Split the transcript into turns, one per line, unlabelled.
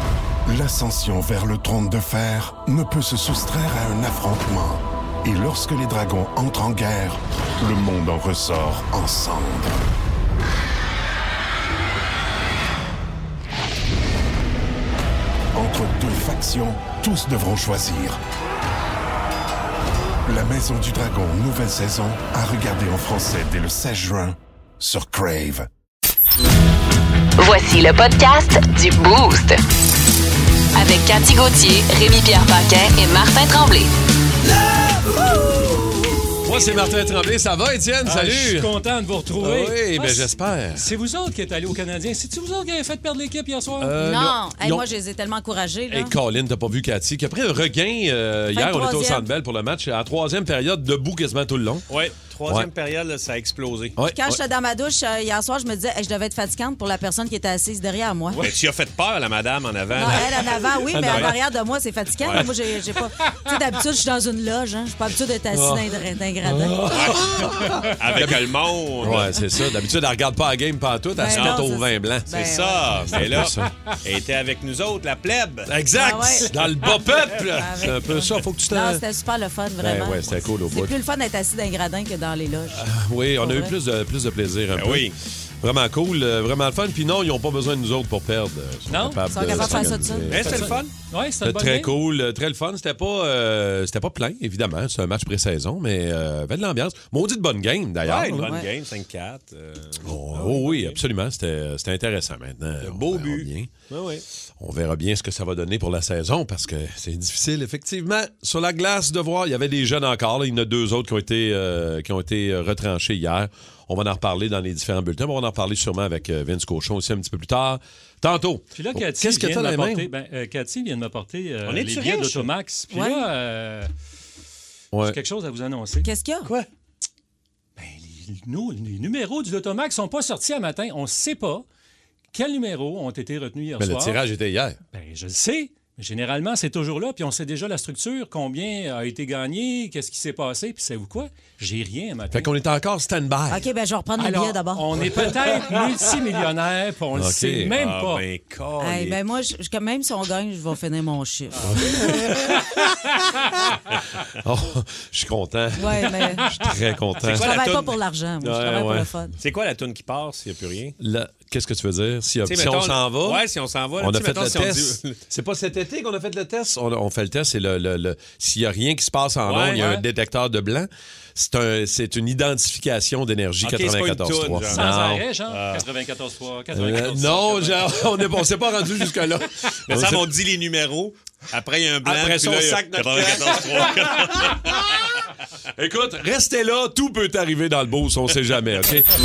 L'ascension vers le trône de fer ne peut se soustraire à un affrontement. Et lorsque les dragons entrent en guerre, le monde en ressort en cendres. Entre deux factions, tous devront choisir. La Maison du Dragon, nouvelle saison, à regarder en français dès le 16 juin sur Crave.
Voici le podcast du Boost. Avec Cathy Gauthier, Rémi-Pierre Paquin et Martin Tremblay.
Moi, c'est Martin Tremblay. Ça va, Étienne?
Ah,
Salut!
Je suis content de vous retrouver.
Ah oui,
Ah,
ben,
c'est-
j'espère.
C'est vous autres qui êtes allés au Canadien. C'est-tu vous autres qui avez fait perdre l'équipe hier soir?
Euh,
Non, Hey,
non.
moi, je les ai tellement encouragés. Là.
Hey, Colin, t'as pas vu Cathy, qui a pris un regain euh, hier. On était au
23e.
Centre Bell pour le match. En troisième période, debout quasiment tout le long.
Oui, troisième
Ouais. Ah.
période, là, ça a explosé.
Ouais,
Quand
ouais.
j'étais dans ma douche euh, hier soir, je me disais, Hey, je devais être fatigante pour la personne qui était assise derrière moi.
Mais tu as fait peur, la madame, en avant.
Non,
là.
elle en avant, oui, mais
Ah,
en
non.
arrière de moi, c'est fatigant.
Ouais.
Moi, j'ai j'ai pas. Tu sais, d'habitude, je suis dans une loge. Hein. Je suis pas habituée d'être assise dans un dra- dans un gradin.
Ah.
Avec le monde.
Ouais, c'est ça. D'habitude, elle regarde pas la game, pas à tout. Elle
Ben
se
non,
met au
c'est
vin
ça.
blanc.
C'est
Ben
ça. Mais
un
là,
peu ça.
elle était avec nous autres, la plèbe.
Exact!
Ah ouais. Ah
Dans le bas peuple! C'est un peu ça. Faut que tu t'en...
Non, c'était super le fun, vraiment.
Ben ouais, c'était cool au bout.
C'est plus le fun d'être assis dans un gradin que dans les loges.
Oui, on a
Pour
eu
vrai.
plus de, plus de plaisir un
Ben
peu.
oui.
Vraiment cool, euh, vraiment le fun. Puis non, ils n'ont pas besoin de nous autres pour perdre. Ils sont
Non?
capables
Ils sont capables de faire ça tout seuls.
s'organiser.
Mais c'est le fun.
oui, c'était
C'était
une bonne
très
game.
cool, euh, très le fun. C'était pas, euh, c'était pas plein, évidemment. C'est un match pré-saison, mais euh, avait de l'ambiance. Maudit de bonne game, d'ailleurs.
Ouais, une
là.
bonne
Ouais.
game, 5-4. euh,
Oh, oh oui, absolument. C'était c'était intéressant maintenant.
un
On
beau
verra
but.
bien.
ouais, ouais.
On verra bien ce que ça va donner pour la saison parce que c'est difficile, effectivement. Sur la glace, de voir, il y avait des jeunes encore. là. Il y en a deux autres qui ont été, euh, qui ont été euh, retranchés hier. On va en reparler dans les différents bulletins. mais on va en reparler sûrement avec euh, Vince Cochon aussi un petit peu plus tard. Tantôt.
Puis là,
Oh,
Cathy,
Qu'est-ce que
vient
t'as
de
dans les mains?
m'apporter- ben, euh, Cathy vient de m'apporter euh,
On
les
est-tu
billets
riche?
d'Automax. Puis
Ouais.
là, euh,
Ouais.
j'ai quelque chose à vous annoncer.
Qu'est-ce qu'il y a?
Quoi?
Nous, les numéros du Lotomax ne sont pas sortis à matin. On ne sait pas quels numéros ont été retenus hier
Mais Ben, le
soir.
tirage était hier.
Ben, je le sais. Mais généralement, c'est toujours là, puis on sait déjà la structure, combien a été gagné, qu'est-ce qui s'est passé, puis savez-vous quoi? J'ai rien à matin.
Fait qu'on est encore stand-by.
OK, ben je vais reprendre les
Alors,
billets d'abord.
On est peut-être multimillionnaire, puis on le
Ok.
sait même
Ah,
pas.
ben,
Hey,
calé.
ben moi, je- je- même si on gagne, je vais finir mon chiffre.
Ah. Oh, je suis content.
Ouais, mais je
Très content.
C'est quoi la
travaille pas
toune?
pour l'argent. Moi, je
Ouais,
travaille pour
ouais.
le fun.
C'est quoi la toune qui part s'il n'y a plus rien?
Là, Qu'est-ce que tu veux dire? Si,
Tu sais,
si
mettons,
on s'en va,
Ouais, si on s'en va. là,
on
tu
a
sais,
fait
mettons,
le
si on
test.
dit-
C'est pas cet été qu'on a fait le test? On, on fait le test, c'est le, le- le- s'il n'y a rien qui se passe en
Ouais,
ondes, il y a
ouais.
un détecteur de blanc. C'est un- c'est une identification d'énergie
Ok, c'est pas une
94.3.
toune, genre.
Sans
Non.
arrêt, genre. 94 fois,
Euh,
94
non, genre, on est- on s'est pas rendu jusque-là.
Mais ça, on dit les numéros. Après, il y a un blanc.
Après
puis
ça,
là,
on
il y a
sac notre
94-3.
Écoute, restez là, tout peut arriver dans le beau, on sait jamais, OK?